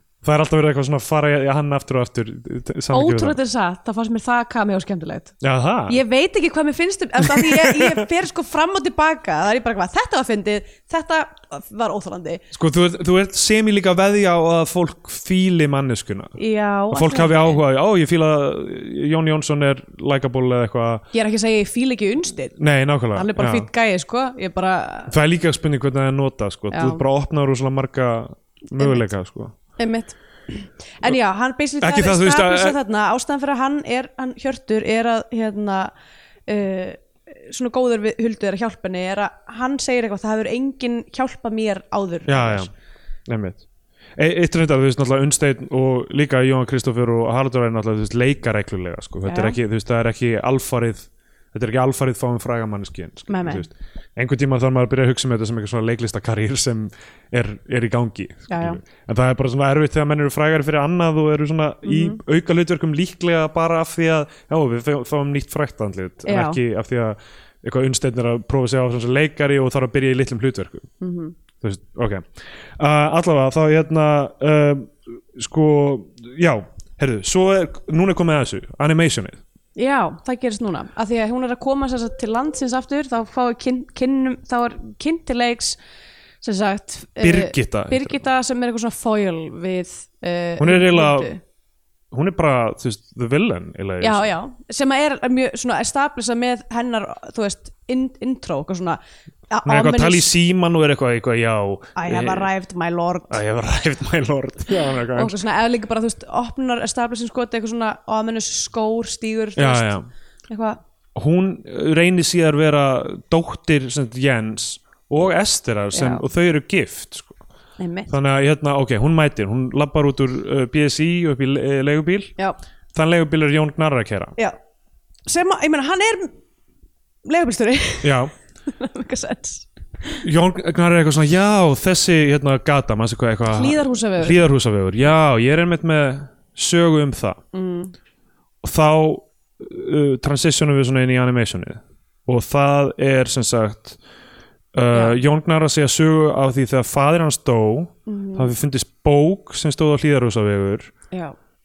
það er alltaf verið eitthvað svona að fara í- í hann aftur og aftur Ótrúlega þetta er satt, það fannst mér það kami á skemmtilegt já, það, Ég veit ekki hvað mér finnst um, af því ég, ég fer sko fram og tilbaka það er ég bara hvað, þetta var fyndið, þetta var óþólandi sko þú ert, þú ert semi líka að veðja á að fólk fíli manneskuna Já, að fólk ætli- hafi áhuga, á, ég fíla að Jón Jónsson er likeable eða eitthvað Ég er ekki að segja, ég fíl ekki unnstinn nei, nákvæmlega Hann er bara já. fýtt gæi, sko Ég er bara, það er líka spurning hvernig það er nota sko. Já. þú ert bara opnar úr svona marga möguleika sko. einmitt En já, hann basically Ekki það, þú veist, establisha að- þarna, ástæðan fyrir að hann er hann hjörtur er að hérna uh, svona góður við huldu er að hjálpa henni er að hann segir eitthvað það hefur enginn hjálpa mér áður já, já, nefnit E, eitt reyndar, þú veist, náttúrulega Unnsteinn og líka Jóhann Kristófur og Haraldur er náttúrulega þú veist, leika reglulega, sko, þetta er Já. ekki þú veist, það er ekki alfarið, þetta er ekki alfarið fáum frægamanneskinn, sko, Nei, nei. þú veist einhvern tíma þarf maður að byrja að hugsa um þetta sem eitthvað svona leiklistakarýr sem er, er í gangi Já, já. skilur við. en það er bara svona erfitt þegar menn eru frægari fyrir annað og eru svona Mhm. í auka hlutverkum líklega bara af því að já, við fá- fáum nýtt frægt andlit en Já. ekki af því að eitthvað unnsteinn er að prófa sig á sem leikari og þarf að byrja í litlum hlutverkum mm Mhm. -hmm. veist, ok uh, allavega þá hérna uh, sko, já herðu, svo er, núna er komið að þessu animationið já, það gerist núna af því að hún er að koma sér sagt til landsins aftur þá, fái kyn, kynnum, þá er kynntilegs sem sagt eh, Birgitta. Birgitta sem er eitthvað svona foil við uh, Hún er eiginlega- hún er bara, þú veist, the villain eiginlega í þessu. já, já, sem að er mjög svona establisha með hennar, þú veist in, intro, eitthvað svona uh, hún er eitthvað að tala í síman og er eitthvað, eitthvað já I have arrived my lord I have arrived my lord já, hún er og eitthvað, eitthvað svona, eða líka bara, þú veist, opnar establishin sko, þetta er eitthvað svona ominous skór stígur, þú já, veist, já. eitthvað hún reynir síðar vera dóttir sem sagt, Jens og Esterar sem, Já. og þau eru gift sko. einmitt, þannig að hérna, ok, hún mætir hún lappar út úr uh, BSI upp í uh, leigubíl já, þann leigubíl er Jón Gnarra að kera já sem að, ég meina, hann er legubílstjóri, já, eitthvað sens Jón Gnarra er eitthvað svona já, þessi hérna gata, maður sé hvað eitthvað Hlíðarhúsavegur. Hlíðarhúsavegur, já, ég er einmitt með sögu um það mm. og þá uh, transitionum við svona inn í animationið og það er sem sagt uh, Jón Gnarra segja sögu af því þegar faðir hans dó mm. þá hafi fundist bók sem stóð á Hlíðarhúsavegur já,